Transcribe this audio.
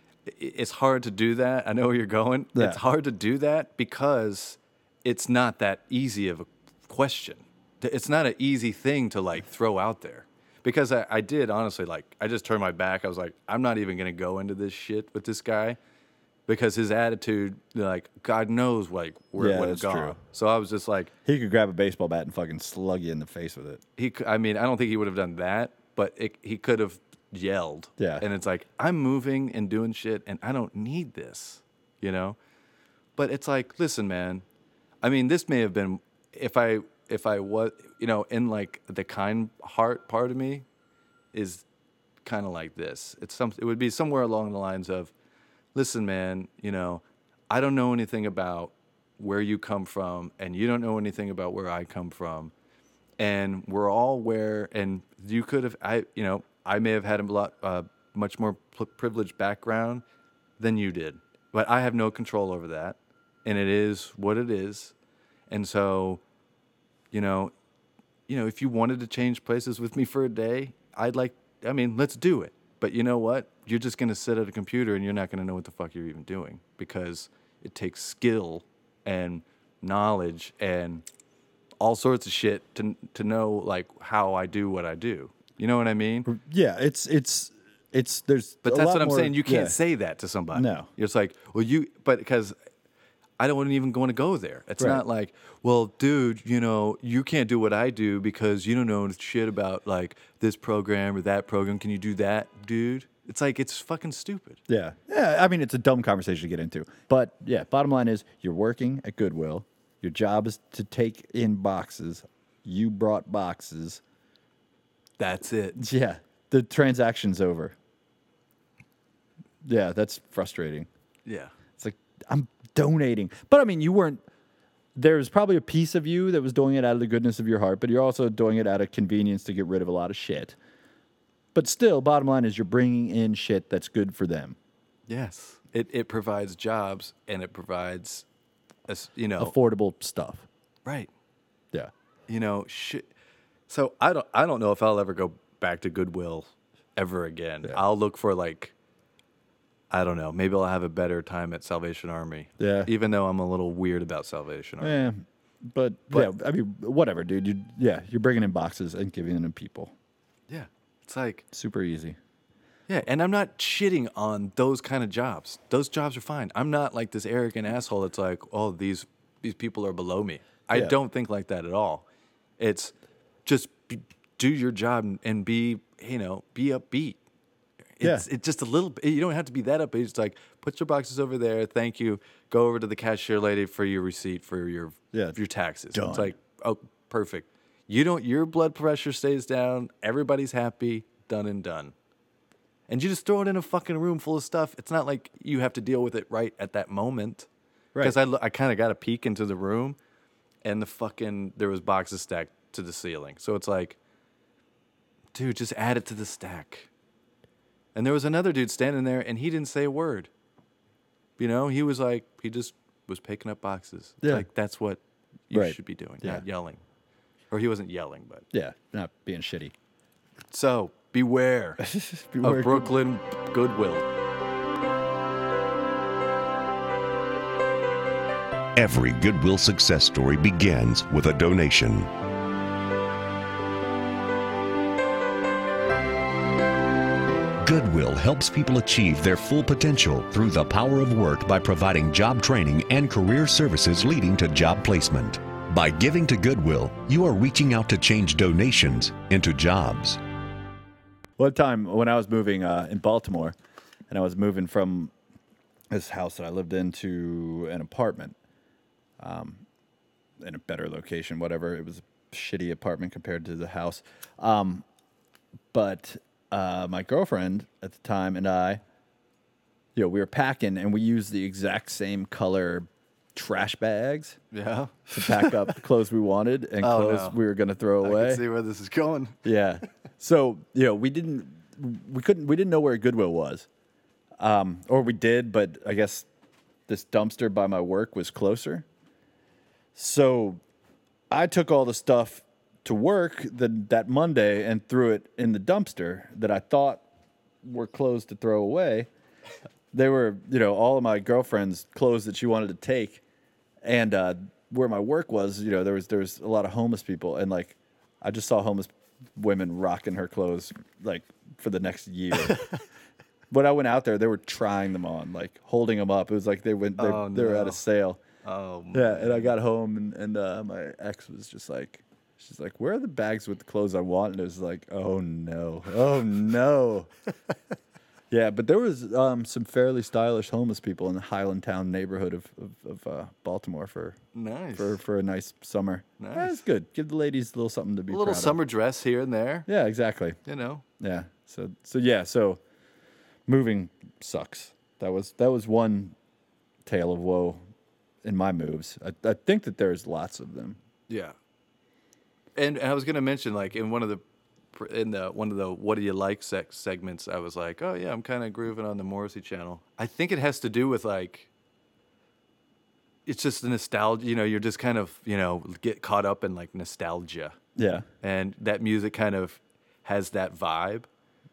i- it's hard to do that. I know where you're going. Yeah. It's hard to do that because it's not that easy of a question. Th- It's not an easy thing to like throw out there. Because I, I did honestly like I just turned my back. I was like, I'm not even gonna go into this shit with this guy. because his attitude, like God knows, like where Yeah, it would have that's gone. true. So I was just like, He could grab a baseball bat and fucking slug you in the face with it. he. c- I mean, I don't think he would have done that, but it, he could have yelled. Yeah. And it's like I'm moving and doing shit, and I don't need this, you know. But it's like, listen, man. I mean, this may have been if I if I was, you know, in like the kind heart part of me is kind of like this. It's some. It would be somewhere along the lines of, listen, man. You know, I don't know anything about where you come from, and you don't know anything about where I come from, and we're all where. And you could have. I. You know, I may have had a lot, uh, much more pl- privileged background than you did, but I have no control over that, and it is what it is, and so, you know, you know, if you wanted to change places with me for a day, I'd like, I mean, let's do it. But you know what? You're just going to sit at a computer and you're not going to know what the fuck you're even doing because it takes skill and knowledge and all sorts of shit to, to know like how I do what I do. You know what I mean? Yeah, it's it's it's there's. But a that's lot what I'm more- saying. You can't yeah. say that to somebody. No. It's like, well, you, but because I don't even want to go there. It's Right. not like, well, dude, you know, you can't do what I do because you don't know shit about like this program or that program. Can you do that, dude? It's like, it's fucking stupid. Yeah. Yeah. I mean, it's a dumb conversation to get into. But yeah, bottom line is you're working at Goodwill. Your job is to take in boxes. You brought boxes. That's it. Yeah. The transaction's over. Yeah, that's frustrating. Yeah. It's like, I'm donating. But I mean, you weren't. There's probably a piece of you that was doing it out of the goodness of your heart, but you're also doing it out of convenience to get rid of a lot of shit. But still, bottom line is you're bringing in shit that's good for them. Yes. It, it provides jobs and it provides, a s you Oh. know, Affordable stuff. right. Yeah. you know shit so i don't i don't know if i'll ever go back to goodwill ever again i'll look for like i don't know maybe i'll have a better time at salvation army Yeah. even though i'm a little weird about salvation army Yeah, Eh, but, yeah, I mean, whatever, dude. You yeah, you're bringing in boxes and giving them to people. yeah it's like Super easy. yeah and i'm not shitting on those kind of jobs those jobs are fine i'm not like this arrogant asshole that's like oh these these people are below me i Yeah. don't think like that at all it's just be, do your job and be you know be upbeat Yeah. It's, it's just a little bit. You don't have to be that up. It's like put your boxes over there. Thank you. Go over to the cashier lady for your receipt for your Yeah. your taxes. Done. It's like oh perfect. You don't. Your blood pressure stays down. Everybody's happy. Done and done. And you just throw it in a fucking room full of stuff. It's not like you have to deal with it right at that moment. Right. Because I lo- I kind of got a peek into the room, and the fucking there was boxes stacked to the ceiling. So it's like, dude, just add it to the stack. And there was another dude standing there, and he didn't say a word. You know, he was like, he just was picking up boxes. It's Yeah. Like that's what you Right. should be doing, Yeah. not yelling. Or he wasn't yelling, but Yeah, not being shitty. so beware Beware. of Brooklyn Goodwill. Every Goodwill success story begins with a donation. Goodwill helps people achieve their full potential through the power of work by providing job training and career services leading to job placement. By giving to Goodwill, you are reaching out to change donations into jobs. One time when I was moving uh, in Baltimore, and I was moving from this house that I lived in to an apartment, um, in a better location, whatever. It was a shitty apartment compared to the house. Um, but uh, my girlfriend at the time and I, you know, we were packing and we used the exact same color trash bags Yeah. to pack up clothes we wanted and Oh, clothes no. we were going to throw I away. can see where this is going. Yeah. So you know, we didn't, we couldn't, we didn't know where Goodwill was, um, or we did, but I guess this dumpster by my work was closer. So I took all the stuff to work the, that Monday and threw it in the dumpster that I thought were clothes to throw away. They were, you know, all of my girlfriend's clothes that she wanted to take, and uh, where my work was, you know, there was there was a lot of homeless people, and like I just saw homeless women rocking her clothes like for the next year. when I went out there, they were trying them on, like holding them up. It was like they went, they, Oh, they were at no. a sale. Oh, Yeah, and I got home and, and uh, my ex was just like, she's like, where are the bags with the clothes I want? And it was like, oh no, oh no. yeah, but there was um, some fairly stylish homeless people in the Highland Town neighborhood of, of, of uh, Baltimore for nice. for for a nice summer. Nice. That's good. Give the ladies a little something to be a little proud of. summer dress here and there. Yeah, exactly. You know, Yeah. So so yeah, so moving sucks. That was that was one tale of woe in my moves. I, I think that there's lots of them. Yeah. And, and I was gonna mention like in one of the pr- in the one of the what do you like sex segments, I was like, oh yeah, I'm kind of grooving on the Morrissey channel. I think it has to do with like. It's just the nostalgia, you know. You're just kind of, you know, get caught up in like nostalgia, Yeah. and that music kind of has that vibe